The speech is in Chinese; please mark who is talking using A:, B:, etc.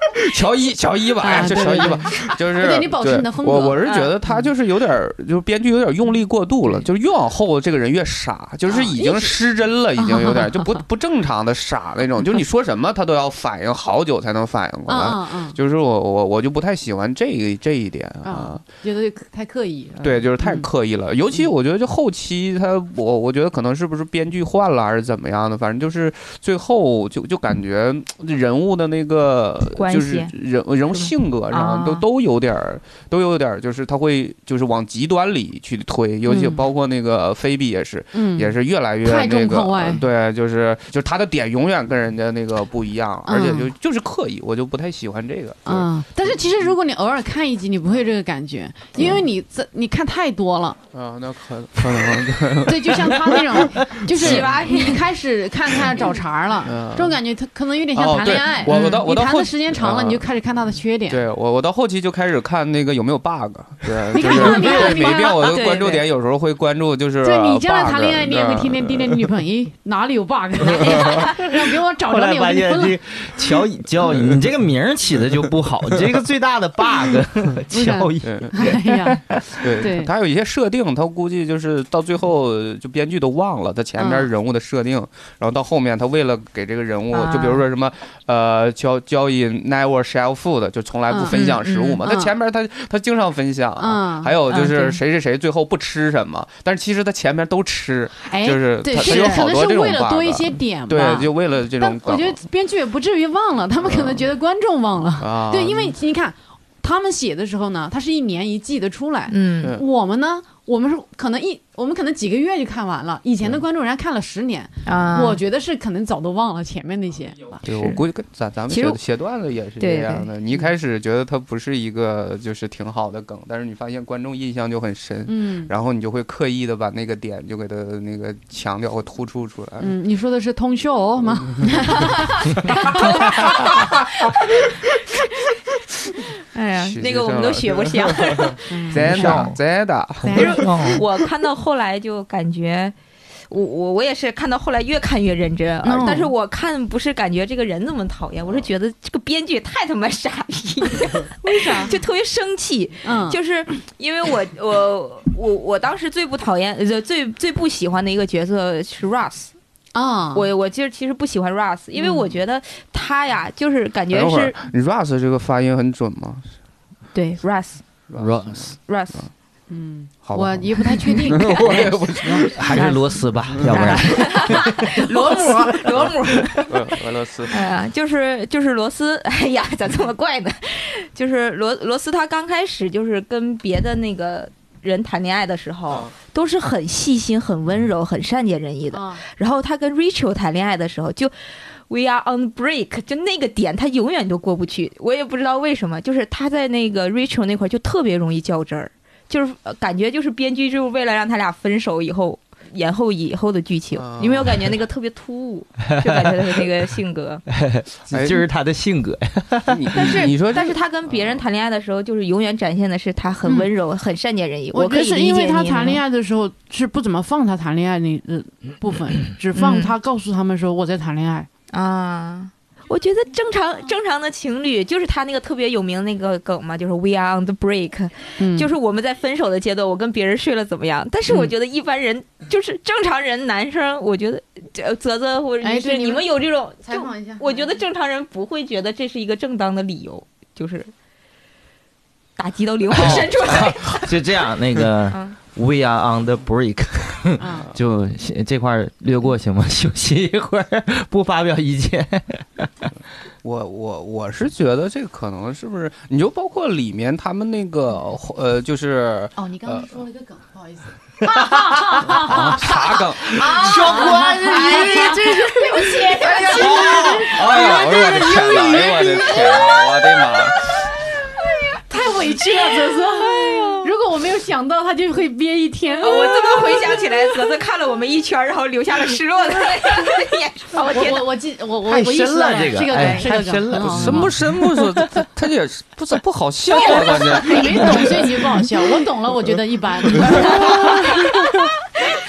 A: 乔伊，乔伊吧，
B: 啊
A: 哎呀，就
B: 对
A: 乔伊吧， 就是
B: 而且你保持
A: 对
B: 你的风
A: 我
B: 格嗯
A: 我是觉得他就是有点儿，就是编剧有点用力过度了，就是越往后这个人越傻，就是已
B: 啊
A: 经失真了，已经有点 就不不正常的傻那种，就是你说什么他都要反应好久才能反应过
B: 嗯
A: 来。
B: 嗯嗯，
A: 就是我我我就不太喜欢这个这一点啊
B: 啊，觉得太刻意。
A: 对，就是太
B: 嗯
A: 刻意了。尤其我觉得，就后期他，我我觉得可能是不是编剧换了还是
B: 嗯
A: 怎么样的，反正就是最后就就感觉人物的那个
C: 关
A: 就是
C: 系变
A: 人人物性格上都
C: 啊
A: 都有点儿，都有点儿，就是他会就是往极端里去推，尤其
B: 嗯
A: 包括那个菲比也是，
B: 嗯，
A: 也是越来越
B: 太
A: 那
B: 重
A: 个
B: 口味，
A: 对，就是就是他的点永远跟人家那个不一样，而且
B: 嗯
A: 就就是刻意，我就不太喜欢这个。对
B: 嗯，但是其实如果你偶尔看一集，你不会有这个感觉，
A: 嗯
B: 因为你在你看太多了。
A: 啊，那可可能，
B: 对，就像他那 种，就是
C: 洗白
B: 你开始看他找茬儿了，
A: 嗯
B: 这种感觉他可能有点像
A: 哦
B: 谈
A: 对
B: 恋爱。
A: 我我
C: 嗯
A: 到我
B: 你
A: 到
B: 谈
A: 后
B: 的时间长了，
A: 嗯
B: 你就开始看他的缺点。
A: 对我我到后期就开始看那个有没有 bug，对，
B: 你
A: 就
B: 看有
A: 是
B: 没有
A: 每一
B: bug 啊
A: 遍我的
C: 对
A: 关注
C: 对
A: 点有时候会关注就是啊
B: 就是你将来谈
A: bug，嗯
B: 恋爱，你也会
A: 对
B: 天天盯着你女朋友，咦，哪里有 bug？让给我找
D: 后
B: 着
D: 来
B: 你，我
D: 发
B: 跟你
D: 现
B: 分了。
D: 这乔伊乔伊，你这个名儿起的就不 好，你这个最大的 bug 乔伊。
A: 嗯
B: 哎 呀，
A: 对，
B: 对
A: 他有一些设定，他估计就是到最后呃就编剧都忘了他前面
B: 嗯
A: 人物的设定，然后到后面他为了给这个人物，
C: 啊
A: 就比如说什么呃交交易 never share food，就从来不分享食物嘛，
B: 嗯嗯嗯
A: 他前面他他经常分享，
B: 嗯
A: 还有就
C: 嗯
A: 是
C: 对
A: 谁谁谁最后不吃什么，但是其实他前面都吃，
B: 哎，
A: 就是
B: 对，
A: 他他
B: 是
A: 有
B: 可
A: 好
B: 能
A: 多
B: 是
A: 这种
B: 为了
A: bug，
B: 多一些点吧。
A: 对，就为了这
B: 啊嗯但
A: 种
B: 我
A: 梗，
B: 觉得编剧也不至于忘了，他们可能觉得观众忘了。
A: 啊，
B: 对，因为你看他们写的时候呢，它是一年一季的出来。
C: 嗯，
B: 我们呢，我们是可能一，我们可能几个月就看完了。以前的
A: 对
B: 观众人家看了十年，
C: 啊，
B: 我觉得是可能早都忘了前面那些了。
A: 对，
C: 是
A: 我估计跟咱咱们
C: 其
A: 写
C: 实
A: 写段子也是这
C: 对
A: 样的。
B: 嗯
A: 你一开始觉得它不是一个就是挺好的梗，但是你发现观众印象就很深，
B: 嗯
A: 然后你就会刻意的把那个点就给它那个强调和突出出来。
B: 嗯，你说的是通秀哦吗？
C: 哎呀
A: 是，
C: 那个我们都学不像。
B: 嗯
A: 真的
D: 嗯
A: 真的，
C: 其实我看到后来就感觉。我我我也是看到后来越看越认真，啊
B: 嗯
C: 但是我看不是感觉这个人怎么讨厌，我是觉得这个编剧太他妈傻逼，
B: 为啥？
C: 就特别生气。
B: 嗯，
C: 就是因为我我我我当时最不讨厌、呃最最不喜欢的一个角色是 Russ，
B: 啊，
C: 我我其实其实不喜欢 Russ，因为我觉得他呀，就是感觉
A: 等会儿
C: 是
A: 你 Russ 这个发音很准吗
C: 对 Russ
D: Ross
C: Russ，
B: 嗯，
A: 好吧
B: 我也不太确 定。
A: 我也不知
D: 还是罗斯吧，要不然
C: 罗姆罗姆，
A: 道，呃俄 罗斯
C: 哎呀，就是就是罗斯，哎呀，咋这么怪呢？就是罗罗斯他刚开始就是跟别的那个人谈恋爱的时候，
A: 啊
C: 都是很细心、很温柔、很善解人意的。
B: 啊，
C: 然后他跟 Rachel 谈恋爱的时候，就 We are on break，就那个点他永远都过不去。我也不知道为什么，就是他在那个 Rachel 那块儿就特别容易较真儿，就是呃感觉就是编剧就是为了让他俩分手以后。延后以后的剧情
A: 啊，
C: 你没有感觉那个特别突兀，就感觉他的那个性 格。
A: 哎
D: 就是他的性格。
A: 你
C: 但是
A: 你说这
C: 但是他跟别人谈恋爱的时候，就是永远展现的是他很温柔、很善解人意。
B: 我
C: 嗯可
B: 觉得
C: 以
B: 是
C: 理
B: 因
C: 解
B: 为他
C: 你
B: 谈恋爱的时候是不怎么放他谈恋爱那呃部分，只放
C: 嗯
B: 他告诉他们说我在谈恋爱。
C: 啊。我觉得正常正常的情侣，就是他那个特别有名那个梗嘛，就是 We are on the break，、
B: 嗯，
C: 就是我们在分手的阶段，我跟别人睡了怎么样？但是我觉得一般人，就是正常人，男生，我觉得呃泽泽或者
B: 哎
C: 你
B: 对
C: 是
B: 你
C: 你
B: 们
C: 们有这种，
B: 采
C: 就
B: 访一下，
C: 我觉得正常人不会觉得这是一个正当的理由，就是打击到灵魂
B: 哦
C: 深处来。
D: 就这样，那个
C: 嗯
D: We are on the break， 嗯
B: 啊，
D: 就这块儿略过行吗？休息一会儿，不发表意见。
A: 我我我是觉得这个可能是不是你就包括里面他们那个呃就是
B: 哦，你刚刚
A: 呃
B: 说了一个梗，不好 意思。
A: 啥梗
D: 小
B: 啊
D: 关系，
A: 哎呀，我的天哪！哎呦我的天哪！我的妈！
B: 太委屈了，泽泽。啊
C: 哎
B: 如果我没有想到，他就会憋一天。
C: 我这么回想起来，泽泽看了我们一圈，然后留下了失落的眼神。我天哪
B: 我！我记我我
D: 太
B: 我意识
D: 深了这
B: 这
D: 个
B: 个
D: 哎
B: 梗是个
D: 太深
B: 梗，
D: 了
B: 很好
A: 什么？什么说他他也是不是不好笑啊？感觉
B: 很好你没懂，所以你就不好笑。我懂了，我觉得一 般。